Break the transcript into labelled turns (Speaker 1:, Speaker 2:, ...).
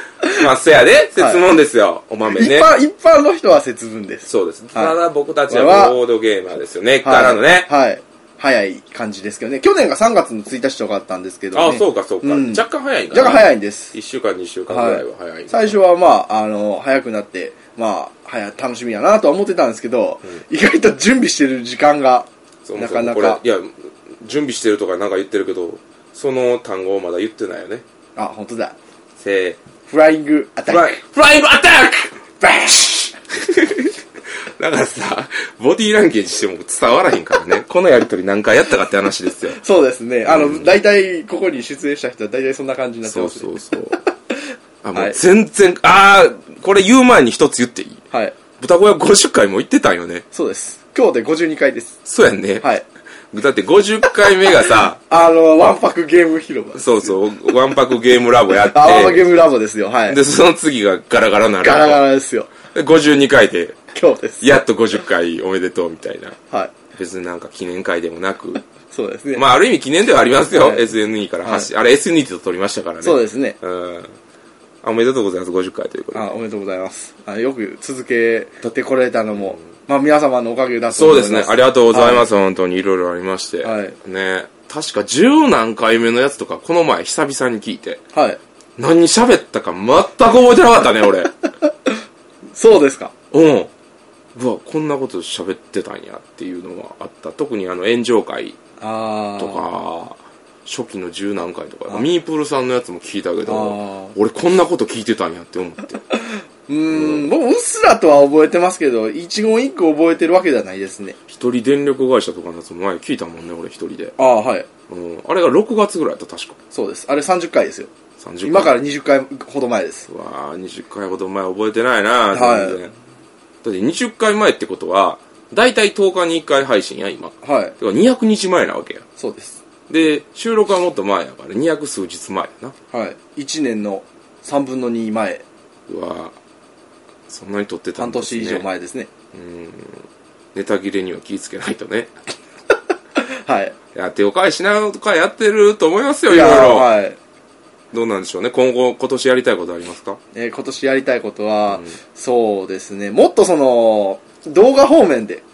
Speaker 1: まあせやで節分ですよ、お豆
Speaker 2: 一
Speaker 1: ね
Speaker 2: 般、一般の人は節分です。
Speaker 1: そうです、
Speaker 2: はい
Speaker 1: ただ僕たち
Speaker 2: これ
Speaker 1: は
Speaker 2: は
Speaker 1: ボードゲーマーですよね、
Speaker 2: はい
Speaker 1: からのね、
Speaker 2: はい。早い感じですけどね。去年が3月の1日とかあったんですけど、ね。
Speaker 1: ああそうかそうか、
Speaker 2: うん
Speaker 1: 若干早いな
Speaker 2: 若干早いんです。
Speaker 1: 1週間2週間ぐらいは早い、
Speaker 2: 最初はまあ、あの、早くなって、まあ、早、楽しみやなとは思ってたんですけど、意外と準備してる時間が、
Speaker 1: そも
Speaker 2: な
Speaker 1: そ
Speaker 2: か
Speaker 1: も
Speaker 2: な
Speaker 1: これ
Speaker 2: か
Speaker 1: い。や準備してるとかなんか言ってるけどその単語をまだ言ってないよね
Speaker 2: あ、本当だ。
Speaker 1: せー
Speaker 2: フライングアタ
Speaker 1: フ
Speaker 2: ック
Speaker 1: ライ。フライングアタックバシッ だからさボディーランゲージしても伝わらへんから ねこのやりとり何回やったかって話ですよ
Speaker 2: そうですね。あの、大体、ここに出演した人は大体そんな感じになって
Speaker 1: そう
Speaker 2: ますね。
Speaker 1: そうそう あも
Speaker 2: は
Speaker 1: う
Speaker 2: い
Speaker 1: 全然、ああこれ言う前に一つ言っていい
Speaker 2: はい。
Speaker 1: 豚小屋50回も言ってたんよね
Speaker 2: そうです。今日で52回です。
Speaker 1: そうやんね、
Speaker 2: はい。
Speaker 1: だって50回目が さ
Speaker 2: あの、ワンパクゲーム広場。
Speaker 1: そうそうわんぱくゲームラボやって
Speaker 2: あ、ワンパクゲームラボですよ。はい。
Speaker 1: で、その次がガラガラなる。
Speaker 2: ガラガラですよ。
Speaker 1: で52回で、
Speaker 2: 今日です。
Speaker 1: やっと50回おめでとうみたいな。
Speaker 2: はい。
Speaker 1: 別になんか記念会でもなく。
Speaker 2: そうですね。
Speaker 1: まあ、ある意味記念ではありますよ。
Speaker 2: はい
Speaker 1: SNE から発信。あれ SNE と撮りましたからね。
Speaker 2: そう
Speaker 1: す。
Speaker 2: ですね。
Speaker 1: うん。あおめでとうございます、50回ということで。
Speaker 2: あおめでとうございますあ。よく続けてこれたのも、まあ皆様のおかげだと
Speaker 1: そう
Speaker 2: 思い
Speaker 1: で
Speaker 2: ます。。
Speaker 1: すね。ありがとうございますす。本当にいろいろありまして。
Speaker 2: はい
Speaker 1: ね確か十何回目のやつとか、この前久々に聞いて。
Speaker 2: はい。
Speaker 1: 何喋ったか全く覚えてなかったね、 俺。
Speaker 2: そうですか。
Speaker 1: うん。うわ、こんなこと喋ってたんやっていうのはあった。特にあの、炎上会
Speaker 2: ああ。
Speaker 1: とか、初期の十何回とか、ミープルさんのやつも聞いたけ
Speaker 2: あ
Speaker 1: ど
Speaker 2: ー、
Speaker 1: 俺こんなこと聞いてたんやって思って。
Speaker 2: うーん、僕うっすらとは覚えてますけど、一言一句覚えてるわけではないですね。
Speaker 1: 一人電力会社とかのやつも前聞いたもんね、俺一人で。
Speaker 2: ああ、はい。
Speaker 1: うん。あれが6月ぐらいだった、確か。
Speaker 2: そうです。あれ30回ですよ。
Speaker 1: 30回。
Speaker 2: 今から20回ほど前です。
Speaker 1: うわー20回ほど前覚えてないな
Speaker 2: はい
Speaker 1: 全然だって20回前ってことは、だいたい10日に1回配信や、今。だか
Speaker 2: はい。
Speaker 1: ら200日前なわけや。
Speaker 2: そうです。
Speaker 1: で、収録はもっと前やから、200数日前やな。
Speaker 2: はい。1年の3分の2前、
Speaker 1: うわそんなに撮ってた
Speaker 2: 半
Speaker 1: んです、ね、
Speaker 2: 年以上前ですね。
Speaker 1: ネタ切れには気ぃつけないとね。
Speaker 2: はい。
Speaker 1: いや、手を返しなとかやってると思いますよ、
Speaker 2: い
Speaker 1: いろいろ。
Speaker 2: はい。
Speaker 1: どうなんでしょうね。今後、今年やりたいことありますか
Speaker 2: えー今年やりたいことは、そうですね。もっとその、動画方面で、